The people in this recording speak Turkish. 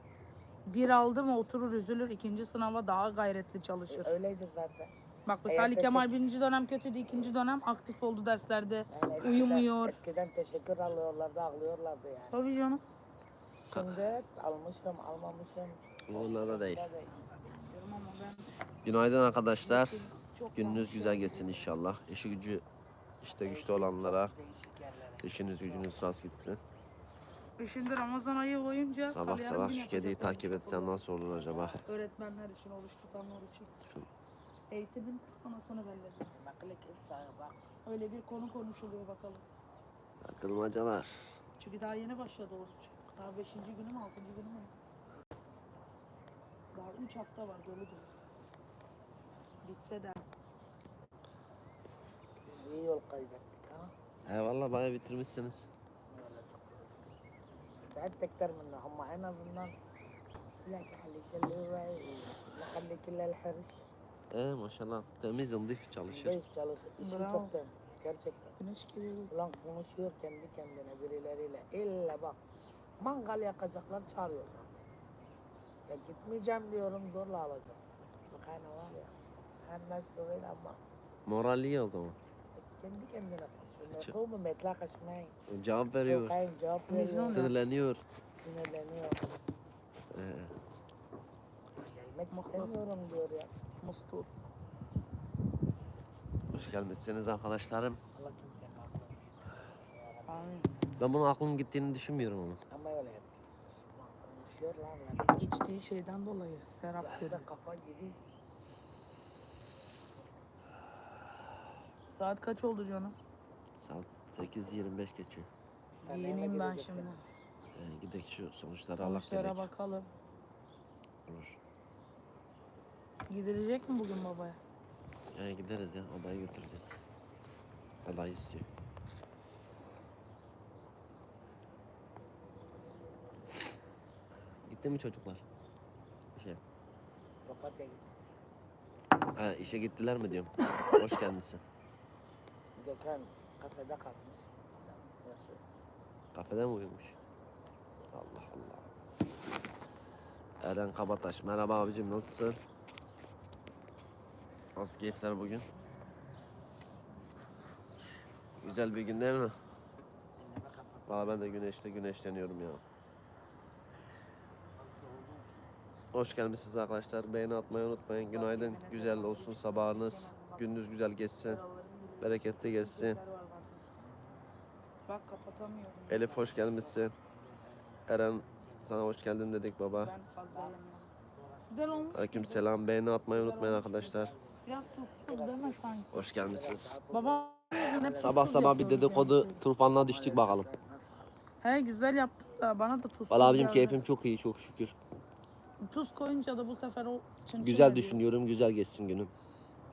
Bir aldı mı oturur üzülür. ikinci sınava daha gayretli çalışır. Öyleydi zaten. Bak mesela Ali Kemal birinci dönem kötüydü. ikinci dönem aktif oldu derslerde. Yani eskiden- Uyumuyor. Eskiden teşekkür alıyorlardı, ağlıyorlardı yani. Tabii canım. Şimdi almışım, almamışım. Onlarda değil. Günaydın arkadaşlar. Gününüz güzel geçsin inşallah. İşi gücü işte güçlü olanlara Değişik yerlere. işiniz gücünüz rast gitsin. E Şimdi Ramazan ayı boyunca Sabah sabah şu kediyi takip etsem nasıl olur acaba? Öğretmenler için, oruç tutanlar için. Eğitimin anasını belli. Nakli kız bak. Öyle bir konu konuşuluyor bakalım. Takılmacalar. Çünkü daha yeni başladı oruç. Daha beşinci günü mü, altıncı günü mü? Daha üç hafta var dolu dolu. Bitse de. İyi yol kaydettik ha. He valla bayağı bitirmişsiniz. تعبت أكثر من هم أنا ظلمت لك على شلوة وخلي كل الحرش Ee maşallah temiz zındif çalışır. Zayıf çalışır. İşi Bravo. çok temiz. Gerçekten. Güneş geliyor. Ulan konuşuyor kendi kendine birileriyle. İlla bak. Mangal yakacaklar çağırıyorlar beni. Ya gitmeyeceğim diyorum zorla alacağım. Bak hani var ya. Anlaşılıyor ama. Moralli o zaman. Kendi kendine konuş. Mefhumu metlakaş may. Cevap veriyor. Sokayım cevap veriyor. Sinirleniyor. Sinirleniyor. He. Gelmek istemiyorum diyor ya. Mustur. Hoş gelmişsiniz arkadaşlarım. Allah kimseye kalkmıyor. Amin. Ben bunun aklın gittiğini düşünmüyorum ama. Ama öyle yapıyor. Konuşuyor lan. lan. İçtiği şeyden dolayı. Serap dedi. de kafa gidiyor. Saat kaç oldu canım? Saat 8.25 geçiyor. Eve ben şimdi. Ee, gidek şu sonuçları Allah Sonuçlara gerek. bakalım. Olur. Gidilecek mi bugün babaya? Yani gideriz ya adayı götüreceğiz. Adayı istiyor. Gitti mi çocuklar? İşe. Papatya gidiyor. Ha, işe gittiler mi diyorum. Hoş gelmişsin. Gökhan kafede kalmış. Kafede mi uyumuş? Allah Allah. Eren Kabataş. Merhaba abicim nasılsın? Nasıl keyifler bugün? Güzel bir gün değil mi? Valla ben de güneşte güneşleniyorum ya. Hoş gelmişsiniz arkadaşlar. Beğeni atmayı unutmayın. Günaydın. Güzel olsun sabahınız. Gününüz güzel geçsin. Bereketli geçsin. Kapatamıyorum. Elif hoş gelmişsin. Eren sana hoş geldin dedik baba. Ben fazla yemiyorum. Güzel olmuş. Aleyküm selam. Beğeni atmayı unutmayın arkadaşlar. Biraz tuzsuz değil mi sanki? Hoş gelmişsiniz. Baba hep Sabah tuzsuz sabah bir yapıyoruz dedikodu yani. turfanına düştük bakalım. He güzel yaptık da bana da tuzsuz Valla abicim keyfim çok iyi çok şükür. Tuz koyunca da bu sefer o çın Güzel ediyor. düşünüyorum. Güzel geçsin günüm.